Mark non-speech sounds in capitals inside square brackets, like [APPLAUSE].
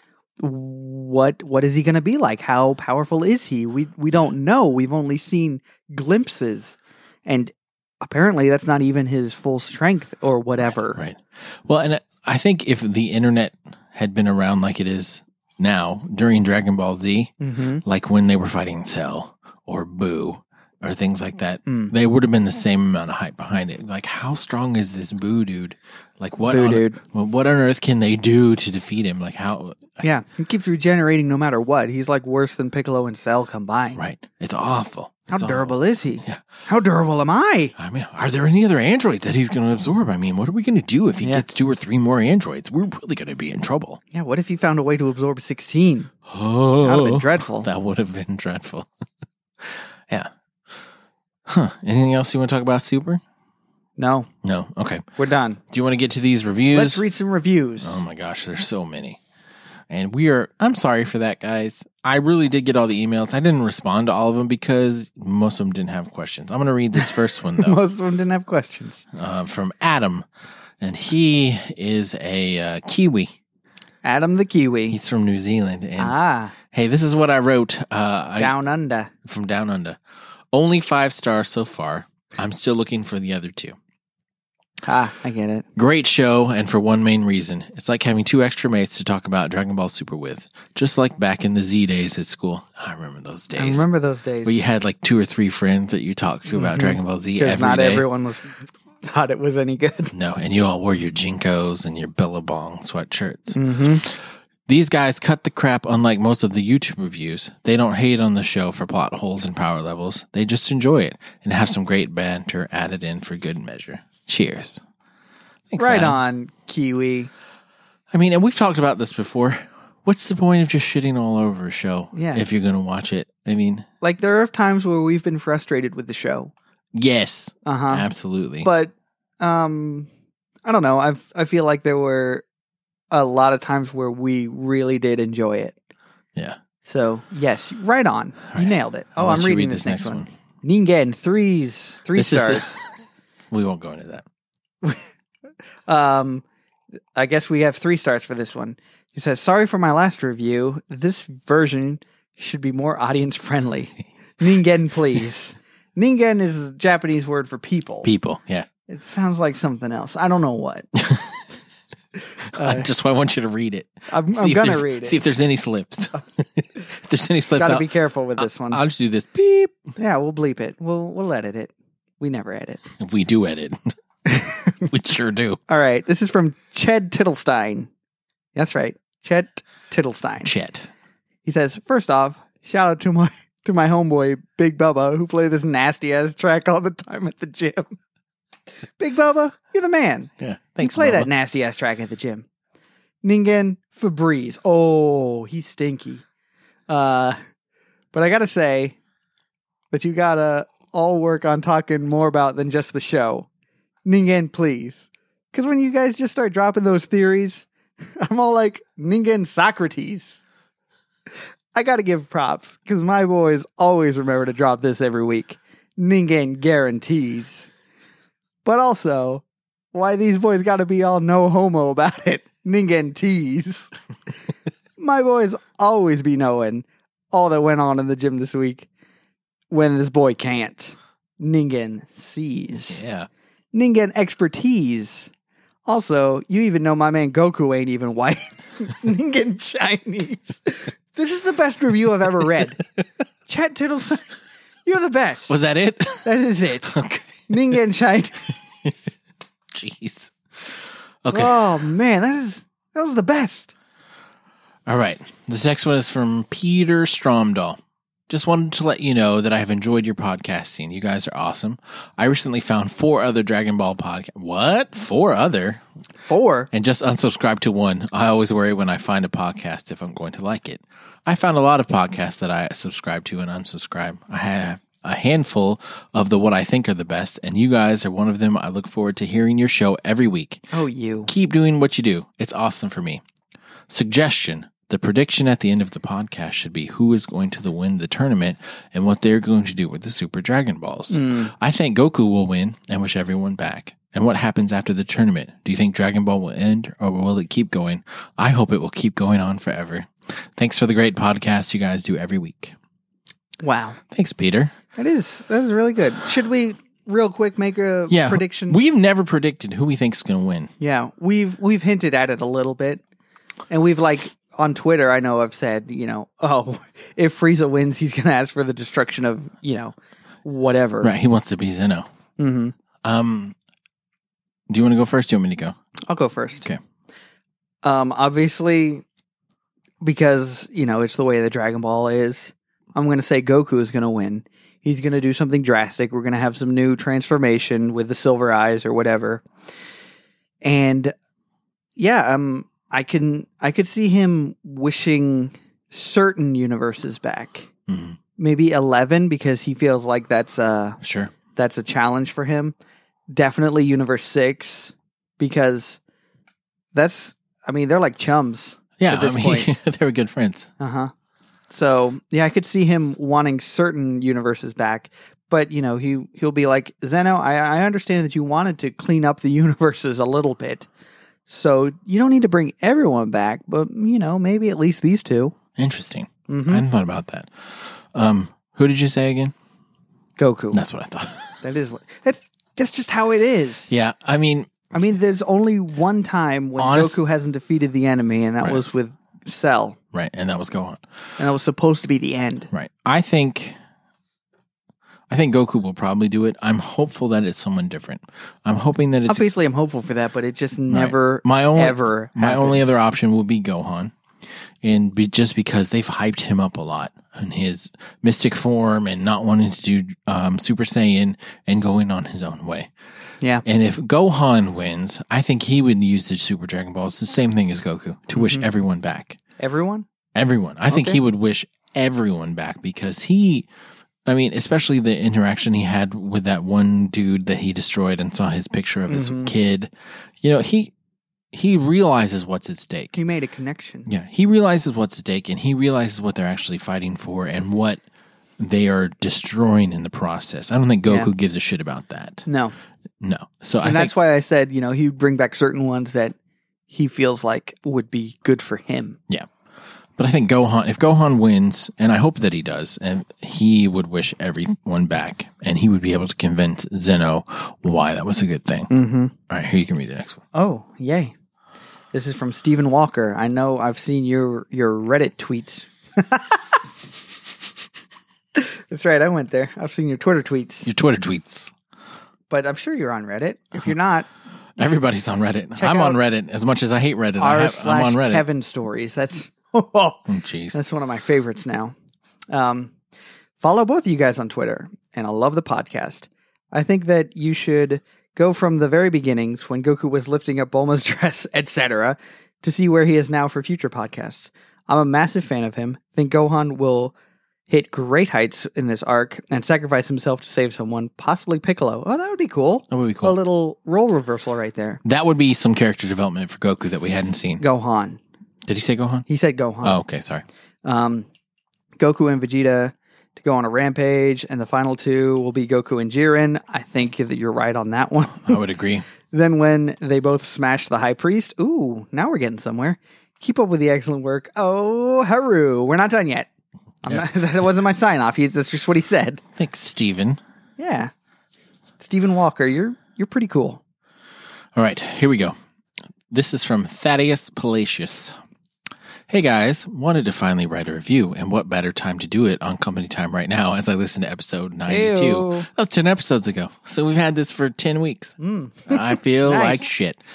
what what is he going to be like? How powerful is he? We we don't know. We've only seen glimpses. And apparently that's not even his full strength or whatever. right. Well, and I think if the internet had been around like it is now during Dragon Ball Z, Mm-hmm. like when they were fighting Cell or Boo or things like that. Mm. They would have been the same amount of hype behind it. Like, how strong is this boo dude? Like, what Boo on- dude. Well, what on earth can they do to defeat him? Like how? Yeah, he keeps regenerating no matter what. He's like worse than Piccolo and Cell combined. Right. It's awful. How It's awful. durable is he? Yeah. How durable am I? I mean, are there any other androids that he's going to absorb? I mean, what are we going to do if he Yeah. gets two or three more androids? We're really going to be in trouble. Yeah, what if he found a way to absorb 16? Oh, That would have been dreadful. That would have been dreadful. [LAUGHS] yeah. Huh. Anything else you want to talk about? Super? No, No. Okay. we're done. Do you want to get to these reviews? Let's read some reviews. [LAUGHS] Oh my gosh, there's so many. And we are, I'm sorry for that, guys. I really did get all the emails. I didn't respond to all of them because most of them didn't have questions. I'm going to read this first one, though, [LAUGHS] Most of them didn't have questions. uh, from Adam. And he is a uh, Kiwi. Adam the Kiwi. He's from New Zealand. And Ah, hey, this is what I wrote uh, I- down under. from Down Under. Only five stars so far. I'm still looking for the other two. Ah, I get it. Great show, and for one main reason. It's like having two extra mates to talk about Dragon Ball Super with. Just like back in the Z days at school. I remember those days. I remember those days. Where you had like two or three friends that you talked to about Mhm. Dragon Ball Z because every not day. everyone was [LAUGHS] thought it [LAUGHS] was any good. No, and you all wore your Jinkos and your Billabong sweatshirts. Mm-hmm. These guys cut the crap unlike most of the YouTube reviews. They don't hate on the show for plot holes and power levels. They just enjoy it and have some great banter added in for good measure. Cheers. Thanks, Right Adam. on, Kiwi. I mean, and we've talked about this before. What's the point of just shitting all over a show Yeah. if you're going to watch it? I mean, Like there are times where we've been frustrated with the show. yes, Uh huh. absolutely. but um i don't know i've i feel like there were a lot of times where we really did enjoy it yeah. so yes right on Right. you nailed it oh I'll i'm let you reading read this, next one, ningen threes three This is the- stars [LAUGHS] We won't go into that. um i guess we have three stars for this one he says sorry for my last review this version should be more [LAUGHS] audience friendly ningen please ningen is the japanese word for people People, yeah. it sounds like something else i don't know what [LAUGHS] Uh, I just I want you to read it. i'm, See I'm if gonna there's- read it See if there's any [LAUGHS] slips. [LAUGHS] if there's any slips, Gotta I'll, be careful with this one. I'll just do this. Beep. yeah, we'll bleep it. We'll we'll edit it. We never edit. If we do edit, [LAUGHS] we sure do. All right. This is from Ched Tittlestein. That's right. Chet Tittlestein. Chet. He says, first off, shout out to my [LAUGHS] to my homeboy Big Bubba who play this nasty ass track all the time at the gym. [LAUGHS] Big Bubba, you're the man. Yeah. Thanks. you play that Bubba. nasty ass track at the gym. Ningen Febreze. Oh, he's stinky. Uh, but I gotta say that you gotta all work on talking more about than just the show. Ningen, please. Because when you guys just start dropping those theories, [LAUGHS] I'm all like Ningen Socrates. I gotta give props because my boys always remember to drop this every week. Ningen guarantees. But also, why these boys got to be all no homo about it. Ningen tease. My boys always be knowing all that went on in the gym this week when this boy can't. Ningen sees. Yeah. Ningen expertise. Also, you even know my man Goku ain't even white. [LAUGHS] Ningen Chinese. This is the best review I've [LAUGHS] ever read. Chet Tittleson, you're the best. Was that it? [LAUGHS] That is it. okay. Ningen Chinese. Jeez. Okay. Oh man, that is that was the best. All right. This next one is from Peter Stromdahl. Just wanted to let you know that I have enjoyed your podcasting. You guys are awesome. I recently found four other Dragon Ball podcast. What? Four other? Four. and just unsubscribe to one. I always worry when I find a podcast if I'm going to like it. I found a lot of podcasts that I subscribe to and unsubscribe. I have a handful of the what I think are the best, and you guys are one of them. I look forward to hearing your show every week. Oh, you. Keep doing what you do. It's awesome for me. Suggestion. The prediction at the end of the podcast should be who is going to the win the tournament and what they're going to do with the Super Dragon Balls. I think Goku will win and wish everyone back. And what happens after the tournament? Do you think Dragon Ball will end or will it keep going? I hope it will keep going on forever. Thanks for the great podcast you guys do every week. Wow, Thanks, Peter. that is that is really good. Should we real quick make a Yeah. prediction? We've never predicted who we think's going to win. yeah, we've we've hinted at it a little bit, and we've like on Twitter. I know I've said you know oh [LAUGHS] if Frieza wins, he's gonna ask for the destruction of you know whatever. Right. He wants to be Zeno. hmm Um, do you want to go first? Do you want me to go? I'll go first. Okay. Um, obviously, because you know it's the way the Dragon Ball is. I'm gonna say Goku is gonna win. He's gonna do something drastic. We're gonna have some new transformation with the silver eyes or whatever. And yeah, um, I can I could see him wishing certain universes back. hmm Maybe eleven because he feels like that's uh Sure. that's a challenge for him. Definitely Universe Six because that's I mean they're like chums. Yeah. At this I mean, [LAUGHS] they were good friends. Uh huh. So yeah, I could see him wanting certain universes back, but you know he he'll be like Zeno. I I understand that you wanted to clean up the [LAUGHS] universes a little bit, so you don't need to bring everyone back, but you know maybe at least these 2 Interesting. I Mm-hmm. hadn't thought about that. Um, who did you say again? Goku. That's what I thought. [LAUGHS] That is what that's that's just how it is. yeah. I mean, I mean, there's only one time when Honest- Goku hasn't defeated the enemy, and that Right. was with Cell, right. And that was going. and that was supposed to be the end. Right. I think I think Goku will probably do it. I'm hopeful that it's someone different. I'm hoping that it's Obviously, I'm hopeful for that, but it just never, my only ever. my only happens. other option will be Gohan. And be, just because they've hyped him up a lot in his mystic form and not wanting to do um, Super Saiyan and going on his own way. yeah, And if Gohan wins, I think he would use the Super Dragon Ball. It's the same thing as Goku to wish everyone back. everyone. Everyone. I think Mm-hmm. Okay. he would wish everyone back because he, I mean, especially the interaction he had with that one dude that he destroyed and saw his picture of his Mhm. kid. You know, he he realizes what's at stake. He made a connection. Yeah, he realizes what's at stake and he realizes what they're actually fighting for and what they are destroying in the process. I don't think Goku Yeah. gives a shit about that. No, No. So I and think that's why I said you know he'd bring back certain ones that he feels like would be good for him. But I think Gohan, if Gohan wins, and I hope that he does, and he would wish everyone back, and he would be able to convince Zeno why that was a good thing. Mm-hmm. All right, here you can read the next one. Oh, yay! This is from Stephen Walker. I know I've seen your your Reddit tweets. [LAUGHS] That's right, I went there. I've seen your Twitter tweets, Your Twitter tweets. Uh-huh. but I'm sure you're on Reddit. If you're not, Everybody's on Reddit. Check I'm on out Reddit as much as I hate Reddit. I R have, I'm on slash Reddit. Kevin stories. That's [LAUGHS] Oh, jeez. that's one of my favorites now. Um, follow both of you guys on Twitter, and I love the podcast. I think that you should go from the very beginnings when Goku was lifting up Bulma's [LAUGHS] dress, etc., to see where he is now for future podcasts. I'm a massive fan of him. Think Gohan will hit great heights in this arc and sacrifice himself to save someone, possibly Piccolo. Oh, that would be cool. That would be A cool. little role reversal right there. That would be some character development for Goku that we hadn't seen. Gohan. Did he say Gohan? He said Gohan. Oh, okay. Sorry. um, Goku and Vegeta to go on a rampage, and the final two will be Goku and Jiren. I think that you're right on that one. [LAUGHS] I would agree. then when they both smash the High Priest, ooh, now we're getting somewhere. Keep up with the excellent work. Oh, Haru, we're not done yet. I'm Yeah. not, [LAUGHS] that wasn't my sign off. He, that's just what he said. Thanks, Steven. Yeah, Stephen Walker, you're you're pretty cool. All right, here we go. This is from Thaddeus Palacios. Hey guys, wanted to finally write a review, and what better time to do it on company time right now as I listen to episode 92. Ayo. That was 10 episodes ago. So we've had this for 10 weeks. [LAUGHS] I feel Mm. Nice. like shit.